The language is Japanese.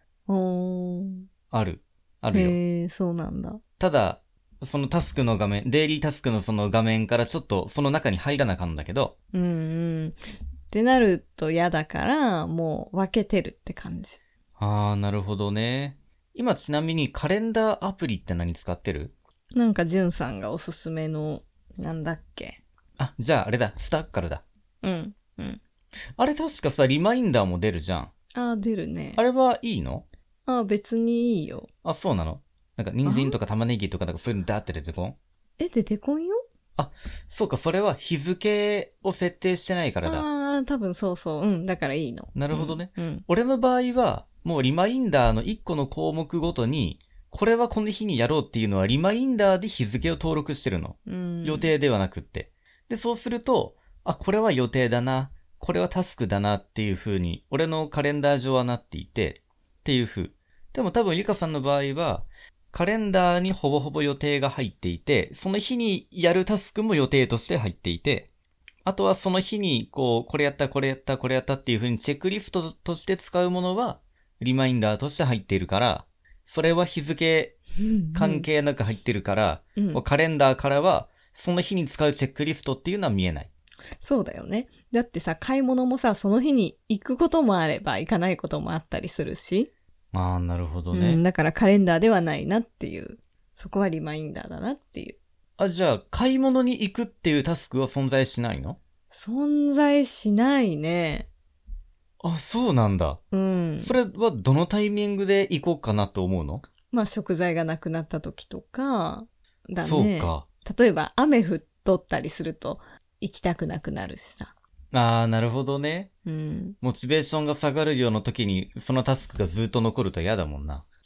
おーある。あるよ。へえ、そうなんだ。ただ、そのタスクの画面、デイリータスクのその画面からちょっとその中に入らなあかんだけど、うんうん。ってなると嫌だから、もう分けてるって感じ。ああ、なるほどね。今ちなみにカレンダーアプリって何使ってるなんか、じゅんさんがおすすめの、なんだっけ。あ、じゃああれだ、スタッカルだ。うん。うん。あれ確かさ、リマインダーも出るじゃん。ああ、出るね。あれはいいのああ、別にいいよ。あ、そうなのなんか人参とか玉ねぎとかなんかそういうのだって出てこんえ、出てこんよそうか、それは日付を設定してないからだ。ああー、多分そうそう。うん、だからいいの。なるほどね。うん。うん俺の場合は、もうリマインダーの1個の項目ごとに、これはこの日にやろうっていうのはリマインダーで日付を登録してるの。うん。予定ではなくって。で、そうすると、あ、これは予定だな、これはタスクだなっていう風に、俺のカレンダー上はなっていて、っていう風。でも多分ゆかさんの場合は、カレンダーにほぼほぼ予定が入っていて、その日にやるタスクも予定として入っていて、あとはその日に、こう、これやった、これやった、これやったっていう風にチェックリストとして使うものは、リマインダーとして入っているから、それは日付うん関、係なく入ってるから、うんもうカレンダーからは、その日に使うチェックリストっていうのは見えない。そうだよね。だってさ、買い物もさ、その日に行くこともあれば行かないこともあったりするし。ああ、なるほどうん、だからカレンダーではないなっていう。そこはリマインダーだなっていう。あ、じゃあ、買い物に行くっていうタスクは存在しないの存在しないね。あ、そうなんだ。うん。それはどのタイミングで行こうかなと思うのまあ食材がなくなった時とか、だね。そうか。例えば雨降っとったりすると行きたくなくなるしさ。ああ、なるほどね。うん。モチベーションが下がるような時に、そのタスクがずっと残ると嫌だもんな。